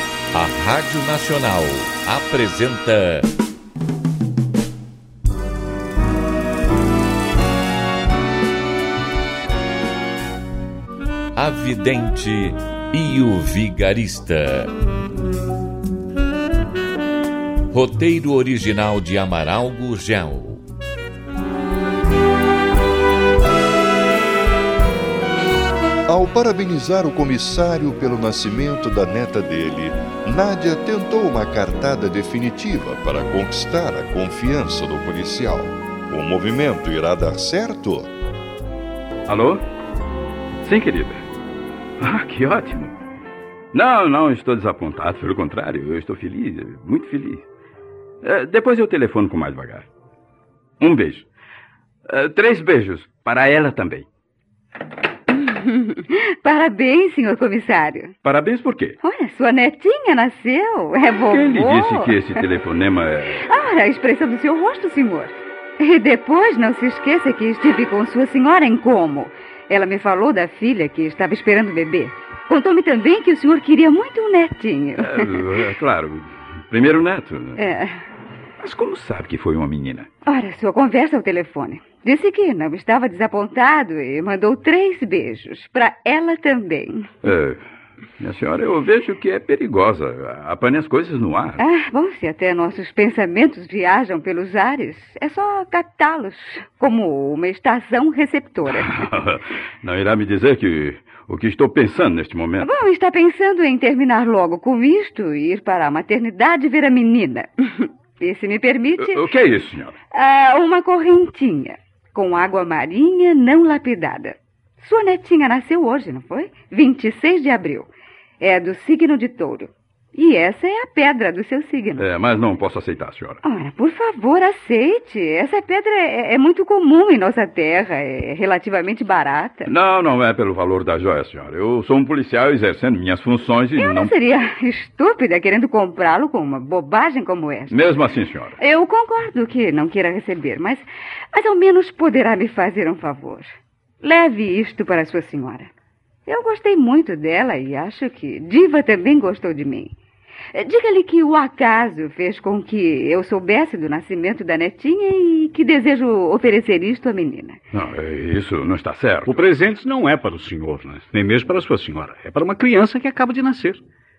A Rádio Nacional apresenta. A Vidente e o Vigarista. Roteiro original de Amaral Gurgel. Ao parabenizar o comissário pelo nascimento da neta dele, Nádia tentou uma cartada definitiva para conquistar a confiança do policial. O movimento irá dar certo? Alô? Sim, querida. Ah, que ótimo. Não, não estou desapontado, pelo contrário, eu estou feliz, muito feliz. Eh, depois eu telefono com mais vagar. Um beijo. Eh, três beijos para ela também. Parabéns, senhor comissário. Parabéns por quê? Olha, sua netinha nasceu. É vovô. Quem lhe disse que esse telefonema é. Ora, a expressão do seu rosto, senhor. E depois não se esqueça que estive com sua senhora em como. Ela me falou da filha que estava esperando o bebê. Contou-me também que o senhor queria muito um netinho. É, é claro, primeiro neto. né? É. Mas como sabe que foi uma menina? Ora, sua conversa ao telefone. Disse que não estava desapontado e mandou três beijos para ela também. É, minha senhora, eu vejo que é perigosa. Apanha as coisas no ar. Ah, bom, se até nossos pensamentos viajam pelos ares, é só captá-los como uma estação receptora. Não irá me dizer que o que estou pensando neste momento. Bom, está pensando em terminar logo com isto e ir para a maternidade ver a menina. E se me permite, O que é isso, senhora? ah, uma correntinha com água marinha não lapidada. Sua netinha nasceu hoje, não foi? 26 de abril. É do signo de touro. E essa é a pedra do seu signo. É, mas não posso aceitar, senhora. Ora, por favor, aceite. Essa pedra é, é muito comum em nossa terra, é relativamente barata. Não, não é pelo valor da joia, senhora. Eu sou um policial exercendo minhas funções e Eu não não. seria estúpida querendo comprá-lo com uma bobagem como essa. Mesmo assim, senhora. Eu concordo que não queira receber, mas, mas ao menos poderá me fazer um favor. Leve isto para sua senhora. Eu gostei muito dela e acho que Diva também gostou de mim. Eh, Diga-lhe que o acaso fez com que eu soubesse do nascimento da netinha e que desejo oferecer isto à menina. Não, é, isso não está certo. O presente não é para o senhor, né? nem mesmo para a sua senhora. É para uma criança que acaba de nascer.